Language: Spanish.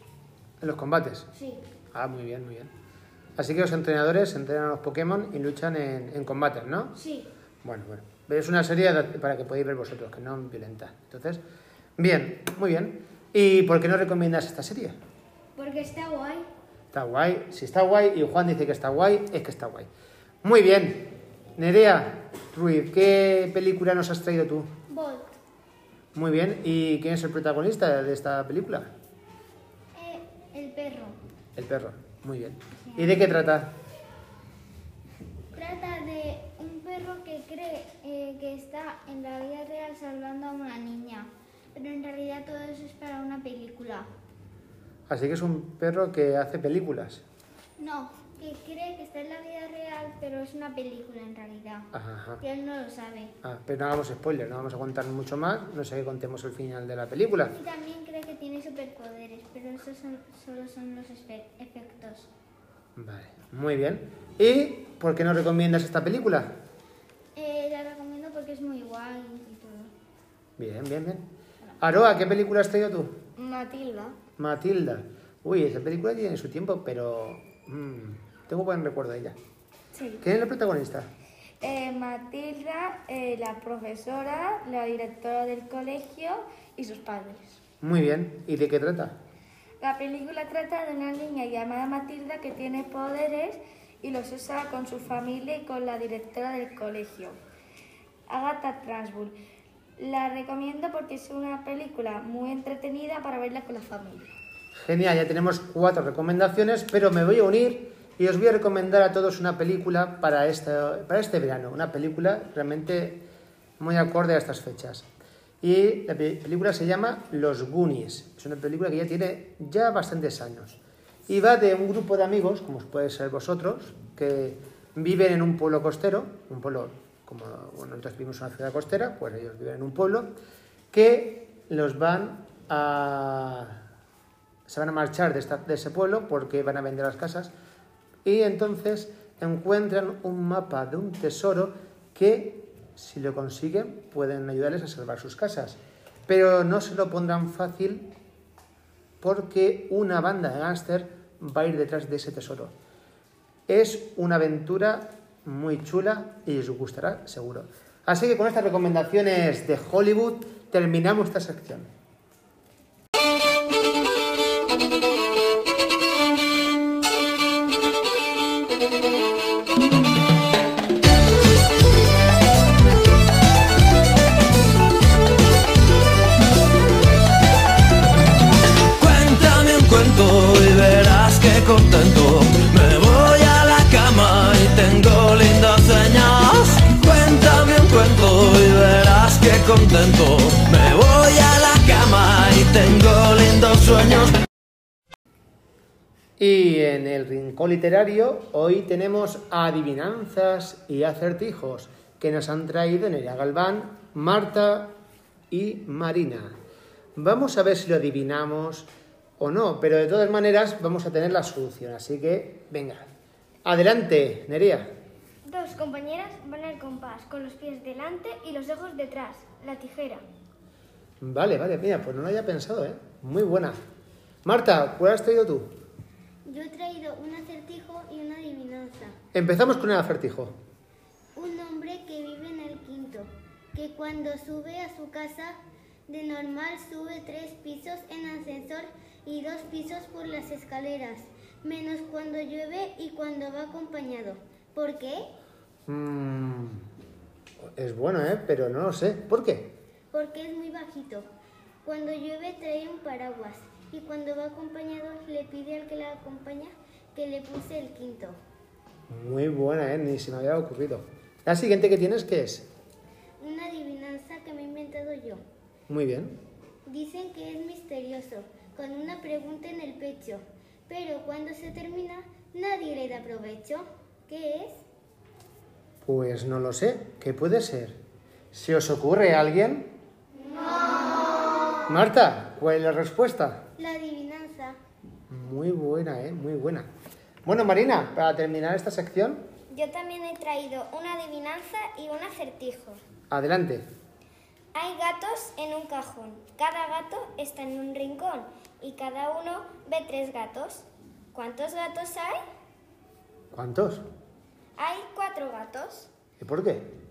En los combates. Sí, Ah, muy bien, muy bien. Así que los entrenadores entrenan a los Pokémon y luchan en, en combates, ¿no? sí. Bueno, bueno. Pero es una serie para que podáis ver vosotros, que no es violenta. Entonces, bien, muy bien. ¿Y por qué no recomiendas esta serie? Porque está guay. Está guay. Si está guay y Juan dice que está guay, es que está guay. Muy bien. Nerea Ruiz, ¿qué película nos has traído tú? Bolt. Muy bien. ¿Y quién es el protagonista de esta película? Eh, el perro. El perro. Muy bien. ¿Y de qué trata? Trata de un perro que cree eh, que está en la vida real salvando a una niña. Pero en realidad todo eso es para una película. Así que es un perro que hace películas. No, que cree que está en la vida real, pero es una película en realidad. Ajá, ajá. Y él no lo sabe. Ah, pero no hagamos spoilers, no vamos a contar mucho más. No sé que contemos el final de la película. Y también cree que tiene superpoderes, pero esos son- solo son los efectos. Vale, muy bien. ¿Y por qué no recomiendas esta película? Eh, la recomiendo porque es muy guay y todo. Bien, bien, bien. Aroa, ¿qué película has traído tú? Matilda. Matilda. Uy, esa película tiene su tiempo, pero mm, tengo buen recuerdo de ella. Sí. ¿Quién es la protagonista? Eh, Matilda, eh, la profesora, la directora del colegio y sus padres. Muy bien. ¿Y de qué trata? La película trata de una niña llamada Matilda que tiene poderes y los usa con su familia y con la directora del colegio, Agatha Transbull. La recomiendo porque es una película muy entretenida para verla con la familia. Genial, ya tenemos cuatro recomendaciones, pero me voy a unir y os voy a recomendar a todos una película para, esta, para este verano. Una película realmente muy acorde a estas fechas. Y la pe- película se llama Los Goonies. Es una película que ya tiene ya bastantes años. Y va de un grupo de amigos, como puede ser vosotros, que viven en un pueblo costero, un pueblo como bueno, nosotros vivimos en una ciudad costera, pues ellos viven en un pueblo, que los van a... se van a marchar de ese pueblo porque van a vender las casas y entonces encuentran un mapa de un tesoro que si lo consiguen pueden ayudarles a salvar sus casas. Pero no se lo pondrán fácil porque una banda de gángster va a ir detrás de ese tesoro. Es una aventura muy chula y os gustará seguro. Así que con estas recomendaciones de Hollywood terminamos esta sección. Me voy a la cama y tengo lindos sueños Y en el rincón literario hoy tenemos adivinanzas y acertijos que nos han traído Nerea Galván, Marta y Marina. Vamos a ver si lo adivinamos o no, pero de todas maneras vamos a tener la solución. Así que, venga, adelante, Nerea. Dos compañeras van al compás, con los pies delante y los ojos detrás. La tijera. Vale, vale, mira, pues no lo había pensado, ¿eh? Muy buena. Marta, ¿cuál has traído tú? Yo he traído un acertijo y una adivinanza. Empezamos con el acertijo. Un hombre que vive en el quinto, que cuando sube a su casa de normal sube tres pisos en ascensor y dos pisos por las escaleras, menos cuando llueve y cuando va acompañado. ¿Por qué? Mm, es bueno, ¿eh? Pero no lo sé. ¿Por qué? Porque es muy bajito. Cuando llueve trae un paraguas y cuando va acompañado le pide al que la acompaña que le puse el quinto. Muy buena, ¿eh? Ni se me había ocurrido. La siguiente que tienes, ¿qué es? Una adivinanza que me he inventado yo. Muy bien. Dicen que es misterioso, con una pregunta en el pecho, pero cuando se termina nadie le da provecho. ¿Qué es? Pues no lo sé. ¿Qué puede ser? ¿Se os ocurre a alguien? No. Marta, ¿cuál es la respuesta? La adivinanza. Muy buena, ¿eh? Muy buena. Bueno, Marina, para terminar esta sección, Yo también he traído una adivinanza y un acertijo. adelante. Hay gatos en un cajón. Cada gato está en un rincón y cada uno ve tres gatos. ¿Cuántos gatos hay? ¿Cuántos? Hay cuatro gatos, ¿Y por qué?